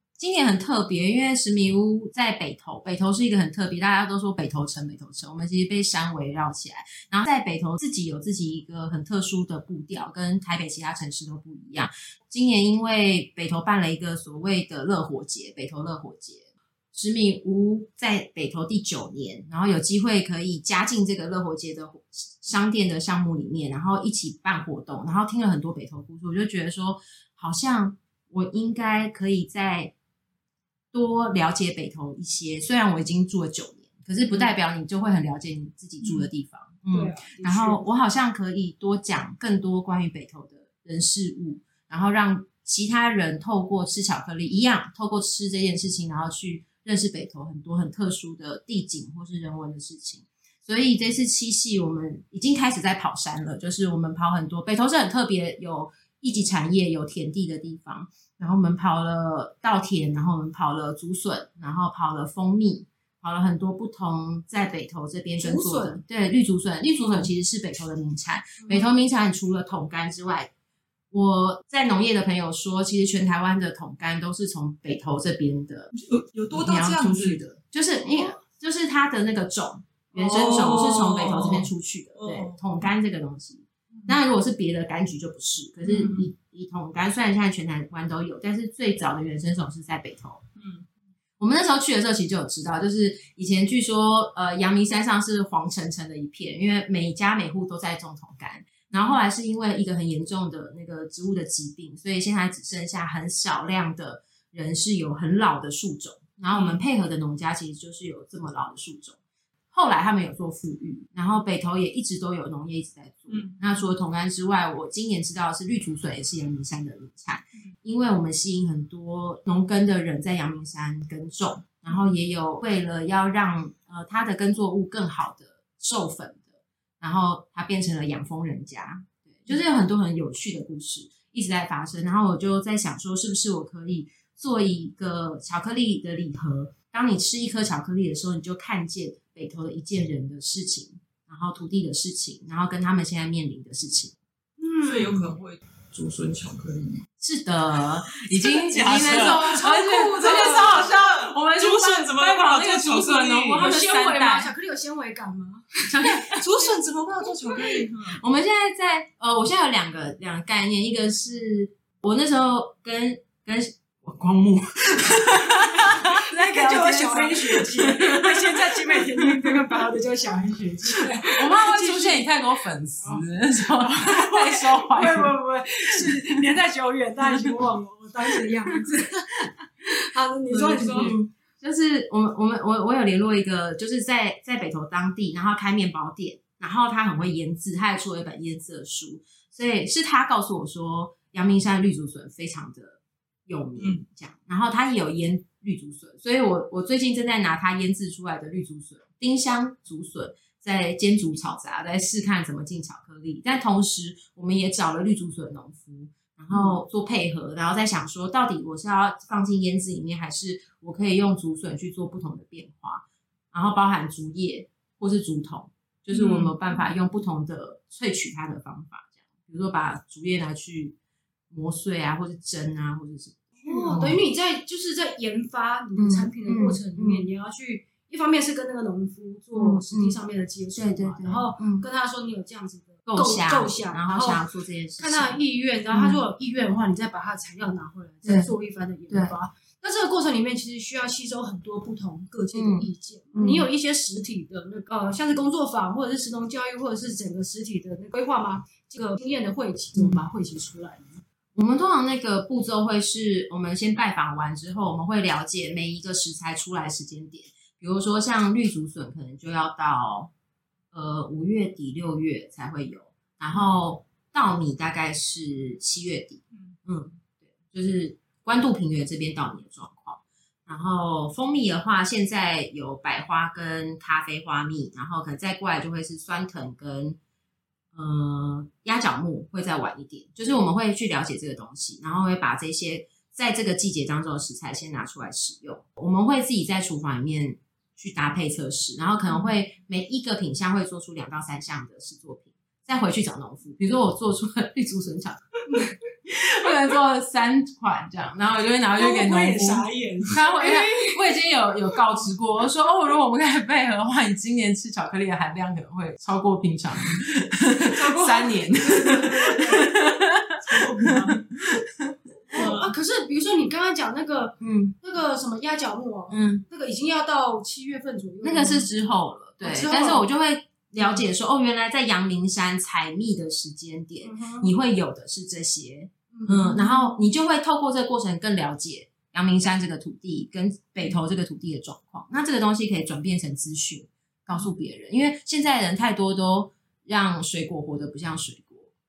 今年很特别，因为十米屋在北投，北投是一个很特别，大家都说北投城，北投城，我们其实被山围绕起来。然后在北投自己有自己一个很特殊的步调，跟台北其他城市都不一样。今年因为北投办了一个所谓的乐活节，北投乐活节，十米屋在北投第九年，然后有机会可以加进这个乐活节的商店的项目里面，然后一起办活动，然后听了很多北投故事，我就觉得说，好像我应该可以在。多了解北投一些，虽然我已经住了九年，可是不代表你就会很了解你自己住的地方。嗯，嗯，然后我好像可以多讲更多关于北投的人事物，然后让其他人透过吃巧克力一样，透过吃这件事情，然后去认识北投很多很特殊的地景或是人文的事情。所以这次七夕我们已经开始在跑山了，就是我们跑很多，北投是很特别，有一级产业，有田地的地方。然后我们跑了稻田，然后我们跑了竹笋，然后跑了蜂蜜，跑了很多不同在北投这边耕作的。对，绿竹笋，绿竹笋其实是北投的名产。嗯、北投名产除了桶干之外，我在农业的朋友说，其实全台湾的桶干都是从北投这边的有有多到这样子的，就是因为就是它的那个种原生种是从北投这边出去的。哦、对，桶干这个东西。当然，如果是别的柑橘就不是。可是以以桶柑，虽然现在全台湾都有，但是最早的原生种是在北投。嗯，我们那时候去的时候，其实就有知道，就是以前据说，呃，阳明山上是黄澄澄的一片，因为每家每户都在种桶柑。然后后来是因为一个很严重的那个植物的疾病，所以现在只剩下很少量的人是有很老的树种。然后我们配合的农家其实就是有这么老的树种。后来他们有做富裕，然后北投也一直都有农业一直在做。嗯、那除了同安之外，我今年知道的是绿土笋也是阳明山的名产，嗯、因为我们吸引很多农耕的人在阳明山耕种，然后也有为了要让呃他的耕作物更好的授粉的，然后它变成了养蜂人家，对，就是有很多很有趣的故事一直在发生。然后我就在想说，是不是我可以做一个巧克力的礼盒？当你吃一颗巧克力的时候，你就看见。北投的一件人的事情，然后土地的事情，然后跟他们现在面临的事情，嗯，所以有可能会竹笋巧克力。是的，已经已经假设那种超酷这件超好笑。我们竹笋怎么有办法做巧克力？有有纤维吗？巧克力有纤维感吗？竹笋怎么办法做巧克力？我们现在在呃，我现在有两个两个概念，一个是我那时候跟跟光木。那个叫小黑学姐，我现在集美甜甜这个包的叫小黑学姐。我怕会出现你太多粉丝，说太受欢迎。不不不，是年代久远，大家已经忘了我当时的样子。好，你说你说，就是我们我们我我有联络一个，就是在在北投当地，然后开面包店，然后他很会腌制，他还出了一本腌制的书，所以是他告诉我说，阳明山绿竹笋非常的有名，这样，然后他也有腌。绿竹笋，所以我我最近正在拿它腌制出来的绿竹笋、丁香竹笋，在煎煮炒炸，在试看怎么进巧克力。但同时，我们也找了绿竹笋农夫，然后做配合，然后再想说，到底我是要放进腌制里面，还是我可以用竹笋去做不同的变化？然后包含竹叶或是竹筒，就是我们有办法用不同的萃取它的方法，这样，比如说把竹叶拿去磨碎啊，或是蒸啊，或者是。哦，等于你在就是在研发你的产品的过程里面，嗯嗯、你要去一方面是跟那个农夫做实际上面的接触，对对、对、然后跟他说你有这样子的构构想，构想，然后想要做这件事，看他的意愿，然后他如果有意愿的话，你再把他的材料拿回来，再做一番的研发。那这个过程里面其实需要吸收很多不同各界的意见。嗯、你有一些实体的那个，像是工作坊，或者是实农教育，或者是整个实体的那规划吗？这个经验的汇集，怎么把它汇集出来。呢？我们通常那个步骤会是，我们先拜访完之后，我们会了解每一个食材出来时间点。比如说像绿竹笋，可能就要到呃五月底六月才会有，然后稻米大概是七月底，嗯，对，就是关渡平原这边稻米的状况。然后蜂蜜的话，现在有百花跟咖啡花蜜，然后可能再过来就会是酸藤跟。呃，鸭脚木会再晚一点，就是我们会去了解这个东西，然后会把这些在这个季节当中的食材先拿出来使用。我们会自己在厨房里面去搭配测试，然后可能会每一个品相会做出两到三项的试作品，再回去找农夫。比如说我做出了 绿竹笋巧克力，我能做三款这样，然后我就会拿回去给农夫。傻眼，他会，我已经有有告知过，我说哦，如果我们可以配合的话，你今年吃巧克力的含量可能会超过平常三年。啊，可是比如说你刚刚讲那个，嗯，那个什么鸭脚木哦，嗯，那个已经要到七月份左右，那个是之后了，对，但是我就会。了解说哦，原来在阳明山采蜜的时间点，嗯、你会有的是这些，嗯，嗯，然后你就会透过这个过程更了解阳明山这个土地跟北投这个土地的状况。那这个东西可以转变成资讯，告诉别人，因为现在人太多都让水果活得不像水果，